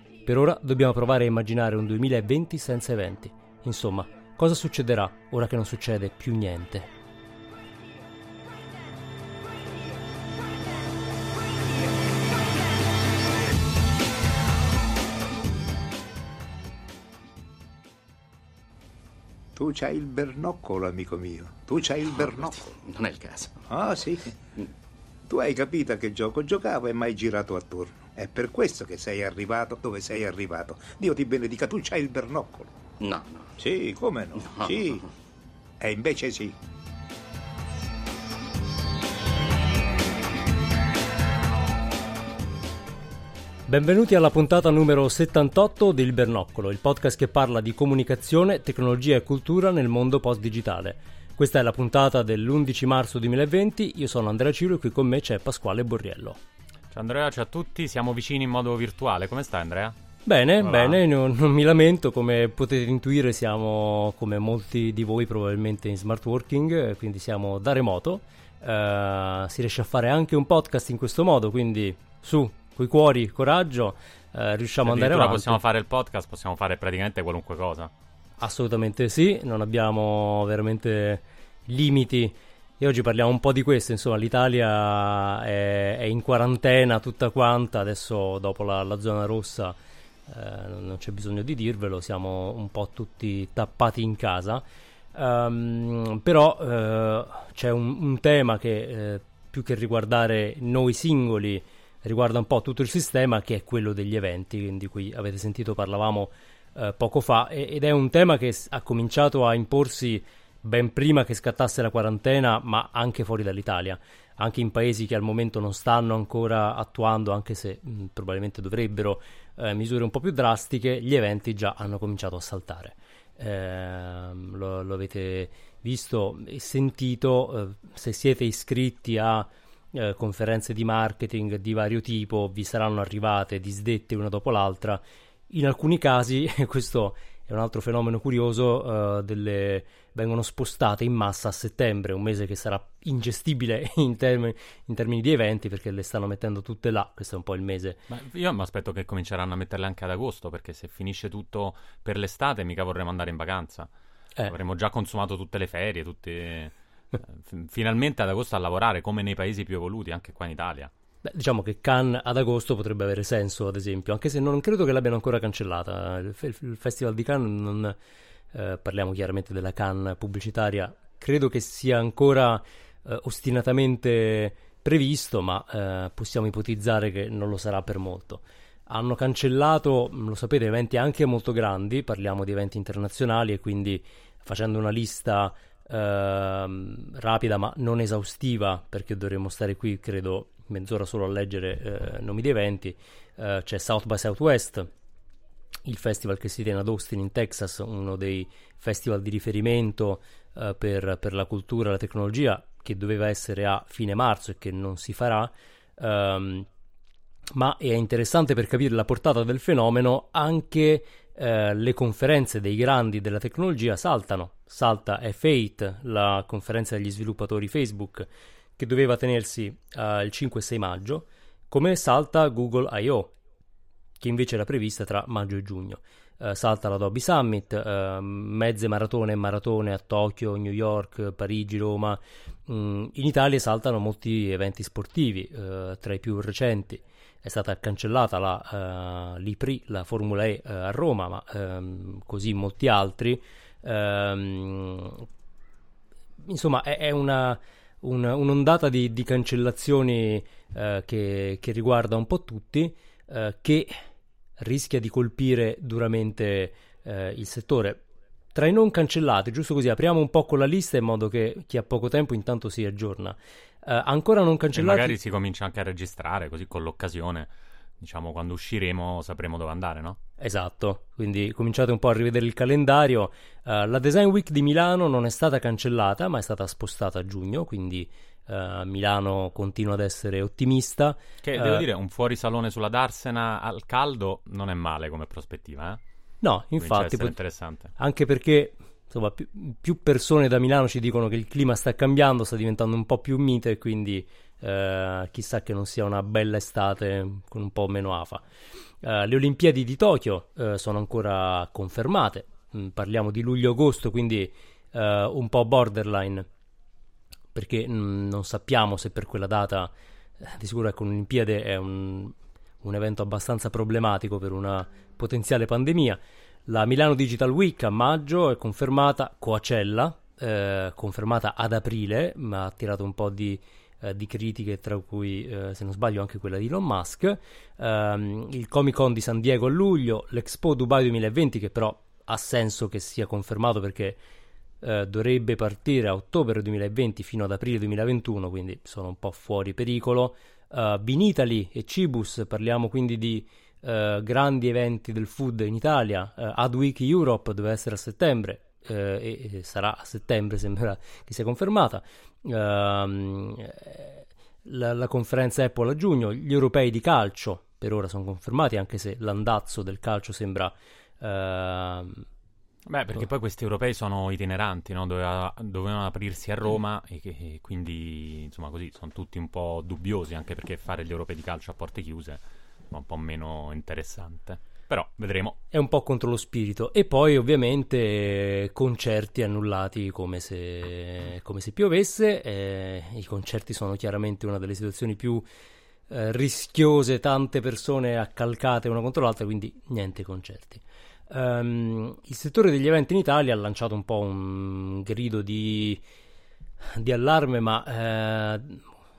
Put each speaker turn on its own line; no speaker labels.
Per ora dobbiamo provare a immaginare un 2020 senza eventi. Insomma, Cosa succederà ora che non succede più niente?
Tu c'hai il bernoccolo, amico mio. Tu c'hai il
No,
bernoccolo.
Non è il caso.
Ah, sì. Tu hai capito a che gioco giocavo e mai girato attorno. È per questo che sei arrivato dove sei arrivato. Dio ti benedica, tu c'hai il bernoccolo.
No, no.
Sì, come no?
No.
Sì. E invece sì.
Benvenuti alla puntata numero 78 del Bernoccolo, il podcast che parla di comunicazione, tecnologia e cultura nel mondo post-digitale. Questa è la puntata dell'11 marzo 2020, io sono Andrea Ciro e qui con me c'è Pasquale Borriello.
Ciao Andrea, ciao a tutti, siamo vicini in modo virtuale. Come stai Andrea?
Bene,
Voilà.
bene, non, non mi lamento, come potete intuire siamo come molti di voi probabilmente in smart working, eh, quindi siamo da remoto. Eh, si riesce a fare anche un podcast in questo modo, quindi su, coi cuori, coraggio, eh, riusciamo ad andare avanti.
possiamo fare il podcast, possiamo fare praticamente qualunque cosa.
Assolutamente sì, non abbiamo veramente limiti. E oggi parliamo un po' di questo, insomma, l'Italia è, è in quarantena tutta quanta, adesso dopo la, la zona rossa eh, non c'è bisogno di dirvelo, siamo un po' tutti tappati in casa. Ehm, però eh, c'è un, un tema che eh, più che riguardare noi singoli riguarda un po' tutto il sistema che è quello degli eventi di cui avete sentito parlavamo eh, poco fa e- ed è un tema che ha cominciato a imporsi ben prima che scattasse la quarantena ma anche fuori dall'Italia anche in paesi che al momento non stanno ancora attuando anche se mh, probabilmente dovrebbero eh, misure un po' più drastiche gli eventi già hanno cominciato a saltare. Ehm, lo, lo avete visto e sentito eh, se siete iscritti a eh, conferenze di marketing di vario tipo vi saranno arrivate disdette una dopo l'altra. In alcuni casi questo è un altro fenomeno curioso eh, delle- vengono spostate in massa a settembre un mese che sarà ingestibile in, termi- in termini di eventi perché le stanno mettendo tutte là questo è un po' il mese
Ma io mi aspetto che cominceranno a metterle anche ad agosto, perché se finisce tutto per l'estate mica vorremmo andare in vacanza.
Eh.
Avremmo già consumato tutte le ferie, tutti... eh, f- finalmente ad agosto a lavorare come nei paesi più evoluti, anche qua in Italia.
Beh, diciamo che Cannes ad agosto potrebbe avere senso, ad esempio, anche se non credo che l'abbiano ancora cancellata. Il, fe- il Festival di Cannes, non, eh, parliamo chiaramente della Cannes pubblicitaria, credo che sia ancora eh, ostinatamente previsto, ma eh, possiamo ipotizzare che non lo sarà per molto. Hanno cancellato, mh, lo sapete, eventi anche molto grandi, parliamo di eventi internazionali e quindi facendo una lista ehm, rapida ma non esaustiva, perché dovremmo stare qui, credo, mezz'ora solo a leggere eh, nomi di eventi. Eh, c'è South by Southwest, il festival che si tiene ad Austin in Texas, uno dei festival di riferimento eh, per, per la cultura e la tecnologia, che doveva essere a fine marzo e che non si farà. Ehm, ma è interessante per capire la portata del fenomeno anche eh, le conferenze dei grandi della tecnologia saltano. Salta F8, la conferenza degli sviluppatori Facebook, che doveva tenersi eh, il 5 e 6 maggio, come salta Google I.O., che invece era prevista tra maggio e giugno. Eh, salta l'Adobe Summit, eh, mezze maratone e maratone a Tokyo, New York, Parigi, Roma. Mm, in Italia saltano molti eventi sportivi, eh, tra i più recenti è stata cancellata la eh, l'IPRI, la Formula E eh, a Roma, ma ehm, così molti altri. Ehm, insomma, è, è una, un, un'ondata di, di cancellazioni eh, che, che, riguarda un po' tutti, che rischia di colpire duramente eh, il settore. Tra i non cancellati, giusto così, apriamo un po' con la lista in modo che chi ha poco tempo intanto si aggiorna. Eh, ancora non cancellati.
E magari si comincia anche a registrare, così con l'occasione diciamo quando usciremo sapremo dove andare, no?
Esatto, quindi cominciate un po' a rivedere il calendario. Uh, la Design Week di Milano non è stata cancellata, ma è stata spostata a giugno, quindi uh, Milano continua ad essere ottimista.
Che uh, devo dire, un fuorisalone sulla Darsena al caldo non è male come prospettiva, eh?
No, infatti,
pot- interessante.
Anche perché insomma, più, più, persone da Milano ci dicono che il clima sta cambiando, sta diventando un po' più mite, e quindi eh, chissà che non sia una bella estate con un po' meno afa. Eh, le Olimpiadi di Tokyo eh, sono ancora confermate, mm, parliamo di luglio-agosto, quindi eh, un po' borderline, perché mm, non sappiamo se per quella data, eh, di sicuro ecco, un'Olimpiade è un, un evento abbastanza problematico per una potenziale pandemia. La Milano Digital Week a maggio è confermata, Coacella, eh, confermata ad aprile, ma ha tirato un po' di eh, di critiche, tra cui, eh, se non sbaglio, anche quella di Elon Musk, ehm, il Comic Con di San Diego a luglio, l'Expo Dubai 2020, che però ha senso che sia confermato perché eh, dovrebbe partire a ottobre 2020 fino ad aprile 2021, quindi sono un po' fuori pericolo. Uh, Binitali e Cibus, parliamo quindi di uh, grandi eventi del food in Italia. Uh, Adweek Europe deve essere a settembre, eh, e, sarà a settembre, sembra che sia confermata. Uh, la, la, conferenza Apple a giugno, gli europei di calcio per ora sono confermati, anche se l'andazzo del calcio sembra. Uh,
Beh, perché poi questi europei sono itineranti, no? Doveva, dovevano aprirsi a Roma e, che, e, quindi, insomma, così sono tutti un po' dubbiosi, anche perché fare gli europei di calcio a porte chiuse è un po' meno interessante. Però vedremo.
È un po' contro lo spirito. E poi ovviamente concerti annullati come se, come se piovesse. Eh, I concerti sono chiaramente una delle situazioni più eh, rischiose, tante persone accalcate una contro l'altra, quindi niente concerti. Um, il settore degli eventi in Italia ha lanciato un po' un grido di, di allarme, ma eh,